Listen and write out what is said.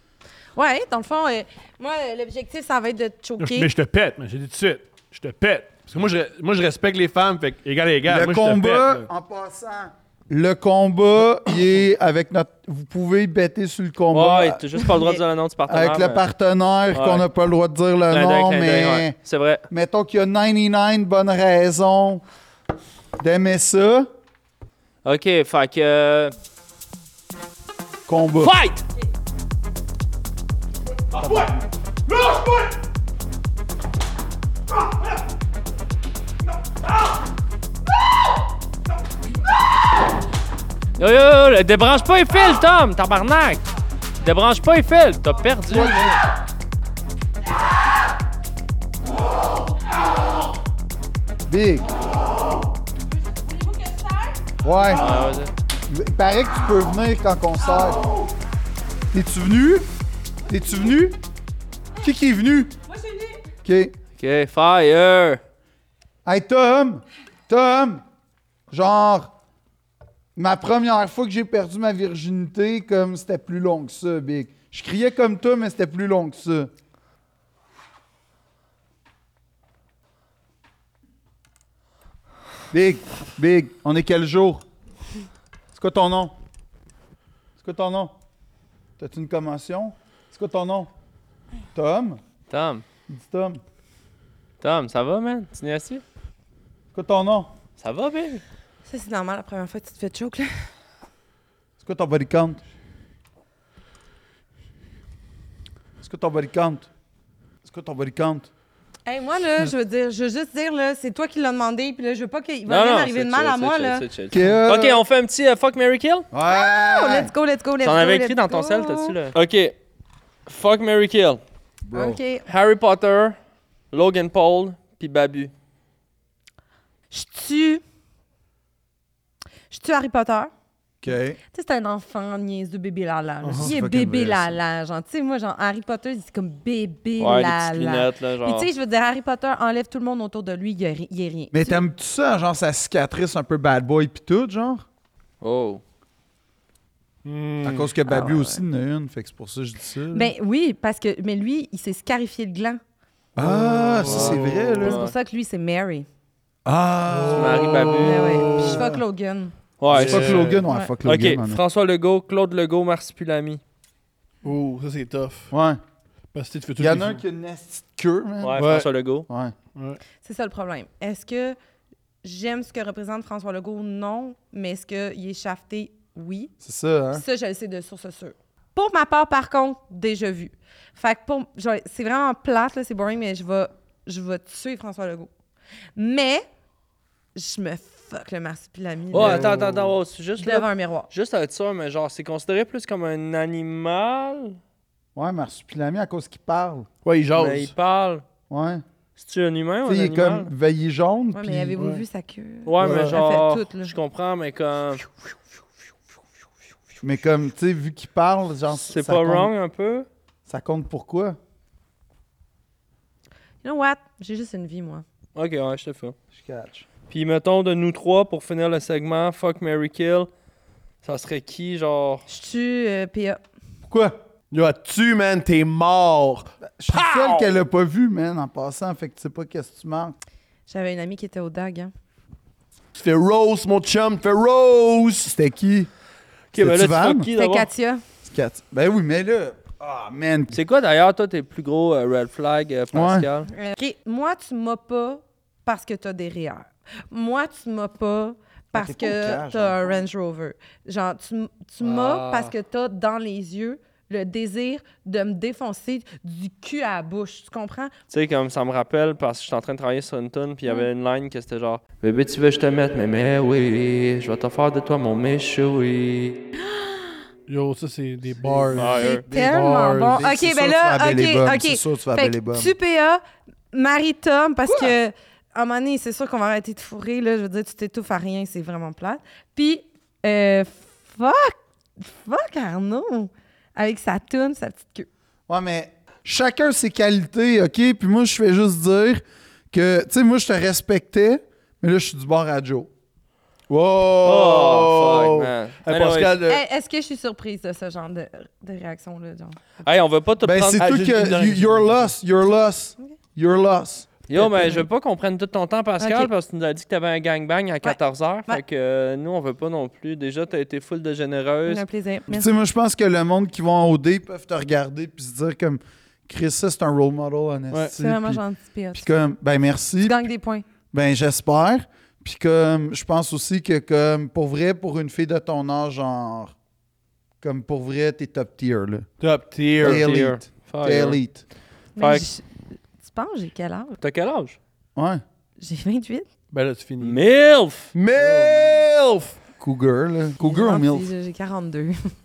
Ouais, dans le fond, euh, moi, euh, l'objectif, ça va être de te choquer. Mais je te pète, man. J'ai dit tout de suite. Je te pète. Parce que moi, je, re- moi, je respecte les femmes. Fait que, égal, Ah, égal. le moi, je te combat, pète, là. en passant, le combat, il est avec notre. Vous pouvez bêter sur le combat Ouais, t'as juste pas le droit de dire le nom du partenaire. avec le mais- partenaire Ouais. qu'on n'a pas le droit de dire le Clin d'œil, nom, clin mais d'œil, ouais. C'est vrai. mettons qu'il y a 99 bonnes raisons d'aimer ça. Ok, fait que. euh, Combat. Fight! Yo yo, yo, le- débranche pas les fils, Tom, tabarnak! Débranche pas les fils, t'as perdu. Big. Ouais. Ah, vas-y. Il paraît que tu peux venir quand on sort. T'es-tu venu? T'es-tu venu? Qui qui est venu? Moi, je suis venu. OK. Ok, fire! Hey Tom! Tom! Genre, ma première fois que j'ai perdu ma virginité, comme c'était plus long que ça, Big. Je criais comme toi, mais c'était plus long que ça. Big, Big, on est quel jour? C'est quoi ton nom? C'est quoi ton nom? T'as-tu une commotion? C'est quoi ton nom? Tom? Tom, Dis Tom. C'est Tom, ça va, man? Tu n'es assis? quoi ton nom? Ça va, baby? Ça, c'est normal, la première fois que tu te fais choke, là. C'est quoi ton body count? C'est quoi ton body count? C'est quoi ton body count? Hey, moi, là, je veux dire, je veux juste dire, là, c'est toi qui l'as demandé, puis là, je veux pas qu'il va Non, rien non, arriver c'est de mal chill, à c'est moi, chill, là. c'est chill. Ok, euh, Ok, on fait un petit euh, fuck, Mary kill? Oh, Ouais! let's go, let's go, let's T'en go. avais let's écrit dans ton go. sel, t'as-tu là? Ok, fuck, Mary kill. Bro. OK. Harry Potter, Logan Paul, puis Babu. Je tue... Je tue Harry Potter. Ok. Tu sais, c'est un enfant niaiseux, bébé lala. Oh, là. il c'est est fucking bébé vrai, ça. lala. Genre, tu sais, moi, genre, Harry Potter, c'est comme bébé Ouais, les lala. petites lunettes, là, Puis, genre. tu sais, je veux dire, Harry Potter enlève tout le monde autour de lui, il y a, ri- il y a rien. Mais Tu- t'aimes-tu ça, genre sa cicatrice un peu bad boy pis tout, genre? Oh. Hmm. À cause que Babu ouais, aussi en a une, fait que c'est pour ça que je dis ça. là. Ben oui, parce que... Mais lui, il s'est scarifié le gland. Ah, ça c'est Oh. vrai, C'est là. pour ça que lui, c'est Mary. Ah! Marie Babu. Ben ouais. Puis je fuck Logan. Ouais, Fuck c'est- Logan, ouais, Ouais. fuck Ok, Logan. hein. en François Legault, Claude Legault, Marsupilami. Ouh, ça, c'est tough. a- Ouais. Parce que tu fais tout Il y en a un qui a une nasty de queue, man. Ouais, Ouais. François Legault. C'est ça le problème. Est-ce que j'aime ce que représente François Legault? Non. Mais est-ce qu'il est shafté? Oui. C'est ça, hein? Ça, je le sais de source sûre. Pour ma part, par contre, déjà vu. Fait que pour, genre, c'est vraiment plate, là, c'est boring, mais je vais, je vais tuer François Legault. Mais je me fuck le marsupilami Oh, là, attends, attends, attends. oh, c'est juste, devant là, un miroir. juste à ça, mais genre, c'est considéré plus comme un animal. Ouais, marsupilami à cause qu'il parle. Ouais, il jase. Mais il parle. Ouais. C'est-tu un humain ou Tu un sais, il est animal? comme veillé jaune. Ouais, puis mais avez-vous ouais. vu sa queue? Ouais, Ouais. mais genre, Elle fait tout, là. je comprends, mais comme, Mais comme, tu sais, vu qu'il parle, genre. c'est ça pas compte- wrong un peu? Ça compte pourquoi? You know what? J'ai juste une vie, moi. Ok, ouais, je te fais. Je catch. Puis mettons, de nous trois, pour finir le segment, fuck, Mary kill, ça serait qui, genre... Je tue euh, PA. Pourquoi? Yo, tu, man, t'es mort. Je suis le seul qu'elle a pas vu, man, en passant. Fait que tu sais pas qu'est-ce que tu manques. J'avais une amie qui était au DAG. Hein. Tu fais rose, mon chum, tu fais rose. C'était qui? Ok, ben là, C'est-tu tu Van? fuck qui, C'était d'abord? Katia. C'est Kat- Ben oui, mais là. Ah, man. C'est quoi, d'ailleurs, toi, tes plus gros euh, red flag, euh, Pascal? Euh, OK, moi, tu m'as pas parce que t'as des rires. Moi, tu m'as pas parce t'es pas au clair, que t'as un Range Rover. Genre, tu, m- tu m'as Ah. parce que t'as dans les yeux le désir de me défoncer du cul à la bouche. Tu comprends? Tu sais, comme ça me rappelle, parce que j'étais en train de travailler sur une tune, puis il y Mm. avait une line que c'était genre Bébé, tu veux que je te mette, mais mais oui, je vais te faire de toi mon méchoui. Yo, ça, c'est des bars. C'est tellement bars, bon. C'est OK, sûr que ben tu vas là, à Belle et Bomme, OK, C'est OK. sûr que tu vas à Fait Belle et que Bomme. tu PA, marie Tom, parce que à un moment donné, c'est sûr qu'on va arrêter de fourrer. Là, je veux dire, tu t'étouffes à rien, c'est vraiment plate. Puis, euh, fuck, fuck Arnaud, avec sa toune, sa petite queue. Ouais, mais chacun ses qualités, OK? Puis moi, je fais juste dire que, tu sais, moi, je te respectais, mais là, je suis du bord à Joe. Wow. Oh, fuck, man. Hey, Anyway. Pascal, euh, Hey, Est-ce que je suis surprise de ce genre de, de réaction-là, genre? Hey, on veut pas te Ben, prendre. c'est Ah, tout juste une que. dernière you- You're lost, you're lost, you're lost. Yo, mais je veux pas qu'on prenne tout ton temps, Pascal, Ok. parce que tu nous as dit que t'avais un gangbang à 14h. Fait que euh, nous, on veut pas non plus. Déjà, t'as été full de Euh, généreuse. Un plaisir. Puis, tu Merci. sais, moi, je pense que le monde qui va en OD peuvent te regarder puis se dire comme Chris, ça, c'est un role model, Ouais. honnêtement. C'est vraiment gentil, PA. Puis Tu comme, ben merci, gagnes des points. ben j'espère. Puis comme, je pense aussi que comme, pour vrai, pour une fille de ton âge, genre, comme pour vrai, t'es top tier, là. Top tier. tier. T'es Ah, elite. Fire. T'es elite. Mais Fait que- je- Tu penses, j'ai quel âge? T'as quel âge? Ouais. J'ai 28. Ben là, tu finis. MILF! MILF! Cougar, là. Cougar ou J'ai MILF? 46, J'ai 42.